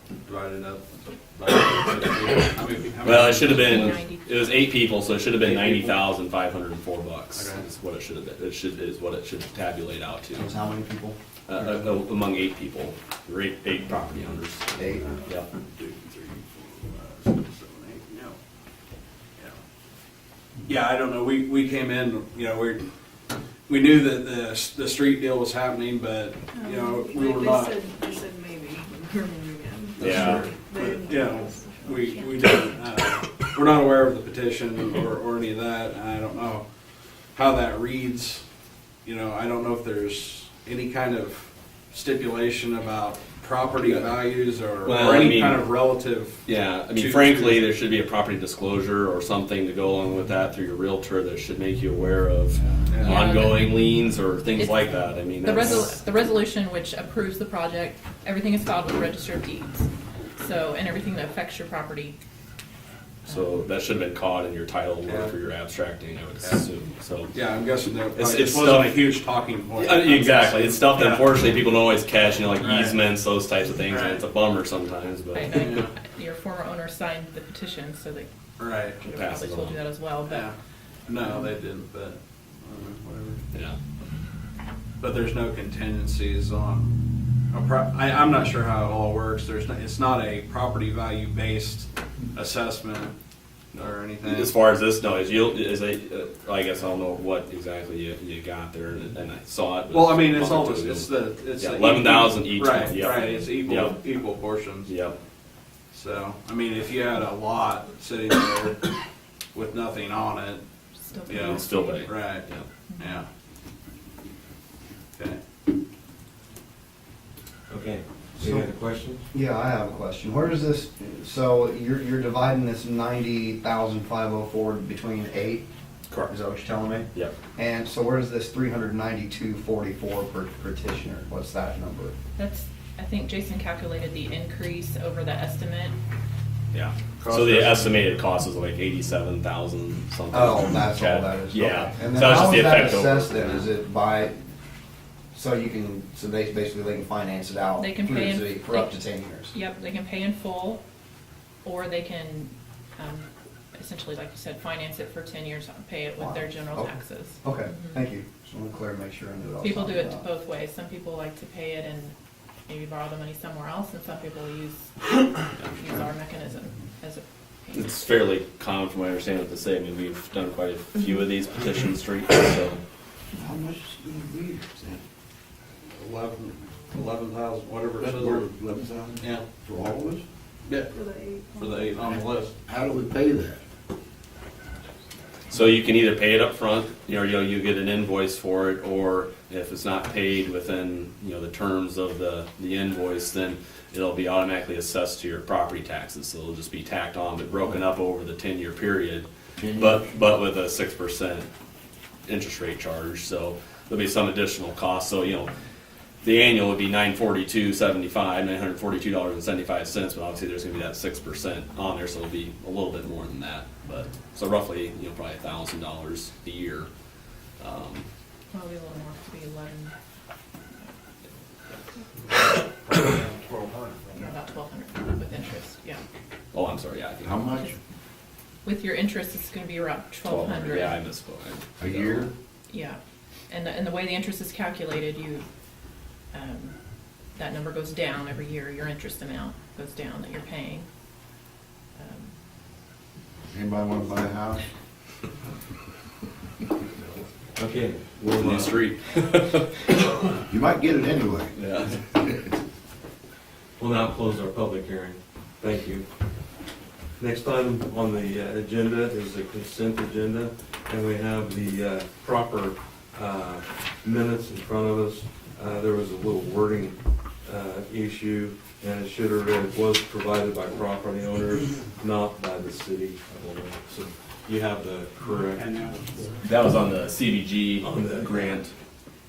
divided up. by 50. How many- how Well, it many- should have been, Ninety. it was eight people, so it should have been Eight ninety people. thousand five hundred and four bucks, Okay. is what it should have been, it should, is what it should tabulate out to, It was how many people? uh, uh, among eight people, or eight, eight property owners. Eight. Yeah. Two, three, four, five, six, seven, eight, no. Yeah. Yeah, I don't know, we, we came in, you know, we, we knew that the, the street deal was happening, but, you know, we were Um, They not. said- They said maybe, we were moving in. Yeah. They- But, yeah, we, we didn't, uh, we're not aware of the petition or, or any of that, and I don't know how that reads. You know, I don't know if there's any kind of stipulation about property values or, Well, or I any mean- kind of relative. Yeah, I to- mean, frankly, there should be a property disclosure or something to go along with that through your realtor that should make you aware of Yeah. ongoing liens or things It's- like that. I mean, The that's, resol, the resolution which approves the project, everything is filed with the register of deeds. So, and everything that affects your property. so that should have been caught in your title Yeah. work or your abstracting, I would assume, so. Yeah, I'm guessing that It's- probably- it's it wasn't a stuff- huge talking point. Yeah, Exactly, it's stuff that Yeah. unfortunately people don't always catch, you know, like Right. easements, those types of things, and Right. it's a bummer sometimes, but. I it know Yeah. your former owner signed the petition, so they Right, could have passes probably told on. you that as well, yeah, but no, they didn't, but, uh, whatever. Yeah, But there's no contingencies on, a pro- I, I'm not sure how it all works, there's, no- it's not a property value based assessment or anything. as far as this knows, you'll, is a, uh, I guess I don't know what exactly you, you got there, and and I saw it. but Well, I mean, a it's month or all, two it's ago. it's the, it's. Yeah, the 11,000 equal- each Right, one, yeah. right, it's Yeah. equal, equal portions. Yep, So, I mean, if you had a lot sitting there with nothing on it, still. Yeah. it's still big, right, yeah. yeah. Okay. Okay. So you had a question? Yeah, I have a question. Where is this, so you're, you're dividing this ninety thousand five oh four between eight? Is Correct. that what you're telling me? Yep. And so where's this three hundred ninety-two forty-four per petitioner? What's that number? That's, I think Jason calculated the increase over the estimate. Yeah. Cost So the estimate. estimated cost is like eighty-seven thousand something. Oh, that's all Yeah. that is. Yeah. Okay. And So then that's just how the is that effect over. assessed then? Is it by, so you can, so they, basically they can finance it out? They can through pay the in- city For up they- to ten years? Yep, they can pay in full, or they can, um, essentially, like you said, finance it for ten years, pay it with their general Oh, Wow. taxes. Okay, Mhm. thank you. Just want to clear, make sure I knew what I was People do talking it about. both ways. Some people like to pay it and maybe borrow the money somewhere else, and some people use, use our mechanism as a payment. It's fairly common from what I understand what they say. I mean, we've done quite a few of these petition streets, so. How much is it gonna be, is that, Eleven, eleven thousand, whatever it that's says. worth eleven thousand Yeah, for all of us? yeah, For the eight. for the eight on the list. How do we pay that? So you can either pay it up front, you know, you know, you get an invoice for it, or if it's not paid within, you know, the terms of the, the invoice, then it'll be automatically assessed to your property taxes, so it'll just be tacked on, but broken up over the ten-year period. But, but with a six percent interest rate charge, so there'll be some additional cost, so, you know, the annual would be nine forty-two seventy-five, nine hundred forty-two dollars and seventy-five cents, but obviously there's gonna be that six percent on there, so it'll be a little bit more than that, but, so roughly, you know, probably a thousand dollars a year. Um, Probably a little more, could be eleven, about twelve hundred with interest, yeah. Oh, I'm sorry, yeah, I think. How much With your interest, it's gonna be around twelve 1200, hundred. Yeah, I misspoke. I- a year? Yeah, and, the- and the way the interest is calculated, you, um, that number goes down every year, your interest amount goes down that you're paying. Um, Anybody wanna buy a house? Okay. Little Well, new uh, street. You might get it anyway. Yeah. we'll now close our public hearing. Thank you. Next item on the uh, agenda is the consent agenda, and we have the uh, proper uh, minutes in front of us. Uh, There was a little wording uh, issue, and it should have read, was provided by property owners, not by the city. I believe. So you have the correct. That was on the CDG On the- grant.